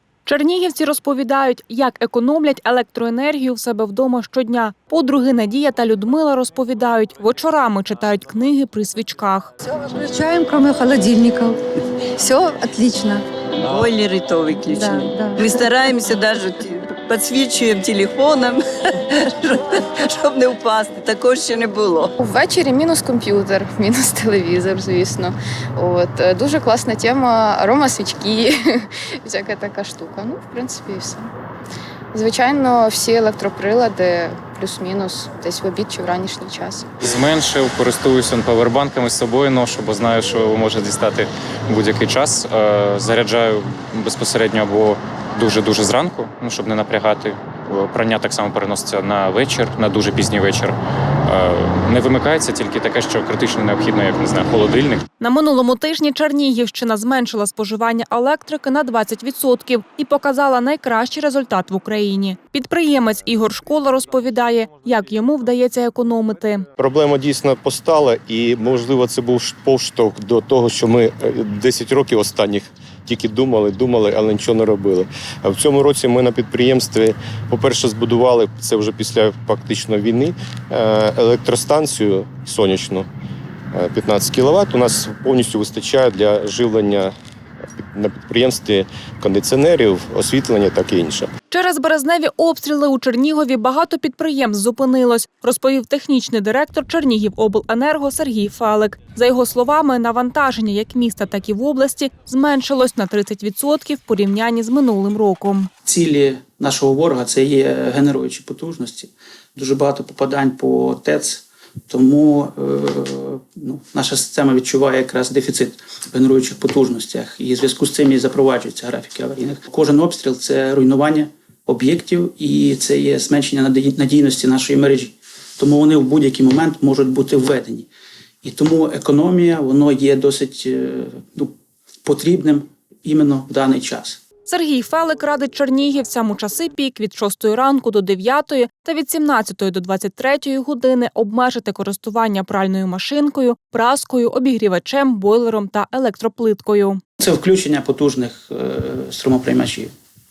Чернігівці розповідають, як економлять електроенергію в себе вдома щодня. Подруги Надія та Людмила розповідають, вечорами читають книги при свічках. Все виключаємо, крім холодильників. Все отлично. Бойлери то виключені. Да, да. Ми стараємося навіть підсвічуємо телефоном, щоб не впасти. Такого ще не було. Ввечері мінус комп'ютер, мінус телевізор, звісно. От е, дуже класна тема. Арома свічки, всяка така штука. Ну, в принципі, і все. Звичайно, всі електроприлади плюс-мінус десь в обід чи в ранішній час. Зменшив, користуюся павербанками з собою ношу, бо знаю, що може дістати будь-який час. Е, Заряджаю безпосередньо або дуже-дуже зранку, ну, щоб не напрягати. Е, Прання так само переноситься на вечір, на дуже пізній вечір. Е, Не вимикається тільки таке, що критично необхідно, як не знаю, холодильник. На минулому тижні Чернігівщина зменшила споживання електрики на 20% і показала найкращий результат в Україні. Підприємець Ігор Школа розповідає, як йому вдається економити. Проблема дійсно постала, і можливо це був поштовх до того, що ми е, 10 років останніх тільки думали, думали, але нічого не робили. А в цьому році ми на підприємстві, по-перше, збудували це вже після фактично війни е, електростанцію сонячну е, 15 кВт. У нас повністю вистачає для живлення на підприємстві кондиціонерів, освітлення, так і інше. Через березневі обстріли у Чернігові багато підприємств зупинилось, розповів технічний директор Чернігівобленерго Сергій Фалик. За його словами, навантаження як міста, так і в області зменшилось на 30% в порівнянні з минулим роком. цілі нашого ворога це є генеруючі потужності. Дуже багато попадань по ТЕЦ. Тому е, ну, наша система відчуває якраз дефіцит в генеруючих потужностях, і в зв'язку з цим і запроваджуються графіки аварійних. Кожен обстріл це руйнування об'єктів і це є зменшення надійності нашої мережі. Тому вони в будь-який момент можуть бути введені. І тому економія воно є досить е, ну, потрібним іменно в даний час. Сергій Фелик радить чернігівцям у часи пік від 6 ранку до 9 та від 17 до 23 години обмежити користування пральною машинкою, праскою, обігрівачем, бойлером та електроплиткою. Це включення потужних е, струмоприймачів,